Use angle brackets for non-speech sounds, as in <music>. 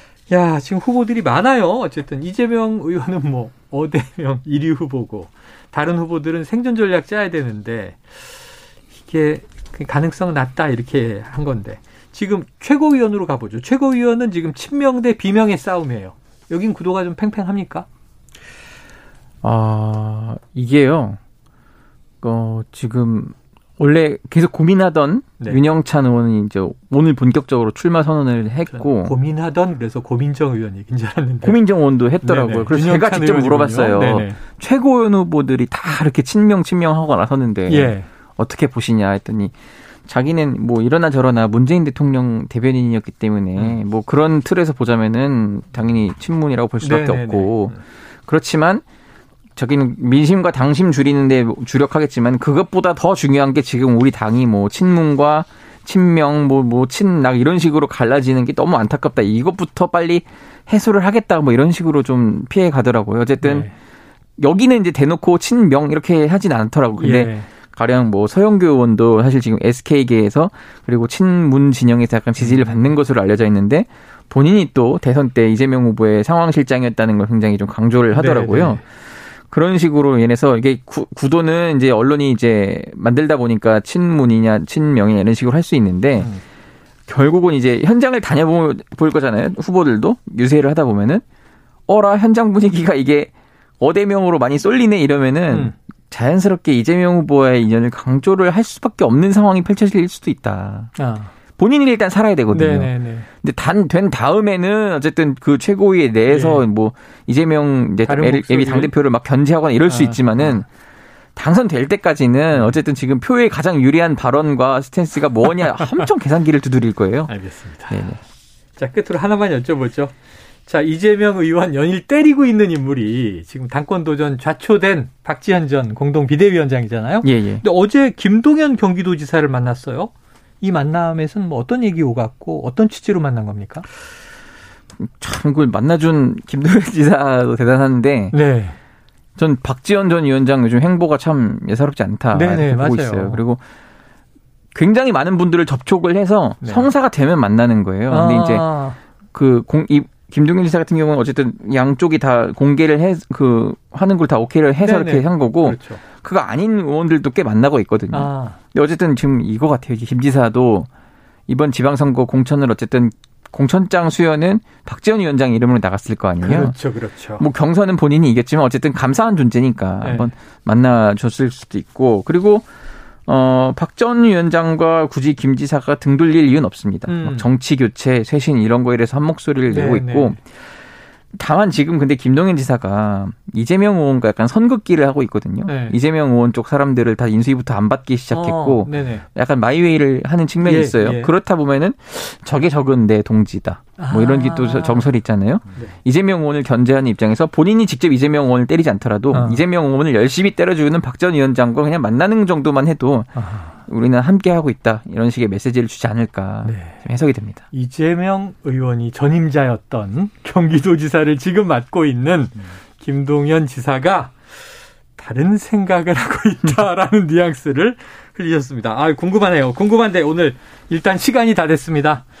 야, 지금 후보들이 많아요. 어쨌든 이재명 의원은 뭐 어대명 1위 후보고 다른 후보들은 생존 전략 짜야 되는데 이게 가능성 낮다 이렇게 한 건데 지금 최고위원으로 가보죠. 최고위원은 지금 친명 대 비명의 싸움이에요. 여긴 구도가 좀 팽팽합니까? 아, 이게요. 어, 지금 원래 계속 고민하던 네. 윤영찬 의원은 이제 오늘 본격적으로 출마 선언을 했고 고민하던 그래서 고민정 의원 얘기인 줄 알았는데 고민정 의원도 했더라고요. 네네. 그래서 제가 직접 물어봤어요. 최고위원 후보들이 다 이렇게 친명 친명하고 나섰는데 예. 어떻게 보시냐 했더니 자기는 뭐 이러나 저러나 문재인 대통령 대변인이었기 때문에 음. 뭐 그런 틀에서 보자면은 당연히 친문이라고 볼 수밖에 네네네. 없고 음. 그렇지만 저기는 민심과 당심 줄이는데 주력하겠지만 그것보다 더 중요한 게 지금 우리 당이 뭐 친문과 친명 뭐뭐 친낙 이런 식으로 갈라지는 게 너무 안타깝다. 이것부터 빨리 해소를 하겠다. 뭐 이런 식으로 좀 피해 가더라고요. 어쨌든 네. 여기는 이제 대놓고 친명 이렇게 하진 않더라고. 근데 예. 가령 뭐 서영교 의원도 사실 지금 SK계에서 그리고 친문 진영에서 약간 지지를 음. 받는 것으로 알려져 있는데 본인이 또 대선 때 이재명 후보의 상황실장이었다는 걸 굉장히 좀 강조를 하더라고요. 네 네. 네. 그런 식으로 인해서 이게 구, 구도는 이제 언론이 이제 만들다 보니까 친문이냐 친명이냐 이런 식으로 할 수 있는데 음. 결국은 이제 현장을 다녀볼 거잖아요. 후보들도 유세를 하다 보면은 어라 현장 분위기가 이게 어대명으로 많이 쏠리네 이러면은 음. 자연스럽게 이재명 후보의 인연을 강조를 할 수밖에 없는 상황이 펼쳐질 수도 있다. 아. 본인이 일단 살아야 되거든요. 네네네. 근데 단 된 다음에는 어쨌든 그 최고위에 내에서 네. 뭐 이재명 이제 예비 당 대표를 막 견제하거나 이럴 아. 수 있지만은 아. 당선될 때까지는 어쨌든 지금 표에 가장 유리한 발언과 스탠스가 뭐냐 <laughs> 엄청 계산기를 두드릴 거예요. 알겠습니다. 네네. 자 끝으로 하나만 여쭤보죠. 자, 이재명 의원 연일 때리고 있는 인물이 지금 당권 도전 좌초된 박지현 전 공동 비대위원장이잖아요. 예, 예. 근데 어제 김동연 경기도지사를 만났어요. 이 만남에서는 뭐 어떤 얘기 오갔고 어떤 취지로 만난 겁니까? 참 그걸 만나준 김동연 <laughs> 지사도 대단한데. 네. 전 박지원 전 위원장 요즘 행보가 참 예사롭지 않다. 네네, 네, 보고 맞아요. 있어요. 그리고 굉장히 많은 분들을 접촉을 해서 네. 성사가 되면 만나는 거예요. 근데 아. 이제 그 공, 이 김종인 지사 같은 경우는 어쨌든 양쪽이 다 공개를 해, 그, 하는 걸 다 오케이를 해서 네네. 이렇게 한 거고, 그렇죠. 그거 아닌 의원들도 꽤 만나고 있거든요. 아. 근데 어쨌든 지금 이거 같아요. 김 지사도 이번 지방선거 공천을 어쨌든 공천장 수여는 박지원 위원장 이름으로 나갔을 거 아니에요. 그렇죠, 그렇죠. 뭐 경선은 본인이 이겼지만 어쨌든 감사한 존재니까 네. 한번 만나줬을 수도 있고 그리고 어, 박전 위원장과 굳이 김 지사가 등 돌릴 이유는 없습니다. 음. 정치 교체, 쇄신 이런 거에 대해서 한 목소리를 네, 내고 있고 네. 다만 지금 근데 김동연 지사가 이재명 의원과 약간 선긋기를 하고 있거든요. 네. 이재명 의원 쪽 사람들을 다 인수위부터 안 받기 시작했고 어, 약간 마이웨이를 하는 측면이 예, 있어요. 예. 그렇다 보면은 저게 적은 내 동지다. 뭐 이런 게 또 정설이 있잖아요. 네. 이재명 의원을 견제하는 입장에서 본인이 직접 이재명 의원을 때리지 않더라도 어. 이재명 의원을 열심히 때려주는 박전 위원장과 그냥 만나는 정도만 해도 아. 우리는 함께 하고 있다 이런 식의 메시지를 주지 않을까 네. 해석이 됩니다. 이재명 의원이 전임자였던 경기도지사를 지금 맡고 있는 김동연 지사가 다른 생각을 하고 있다라는 <laughs> 뉘앙스를 흘리셨습니다. 아 궁금하네요. 궁금한데 오늘 일단 시간이 다 됐습니다.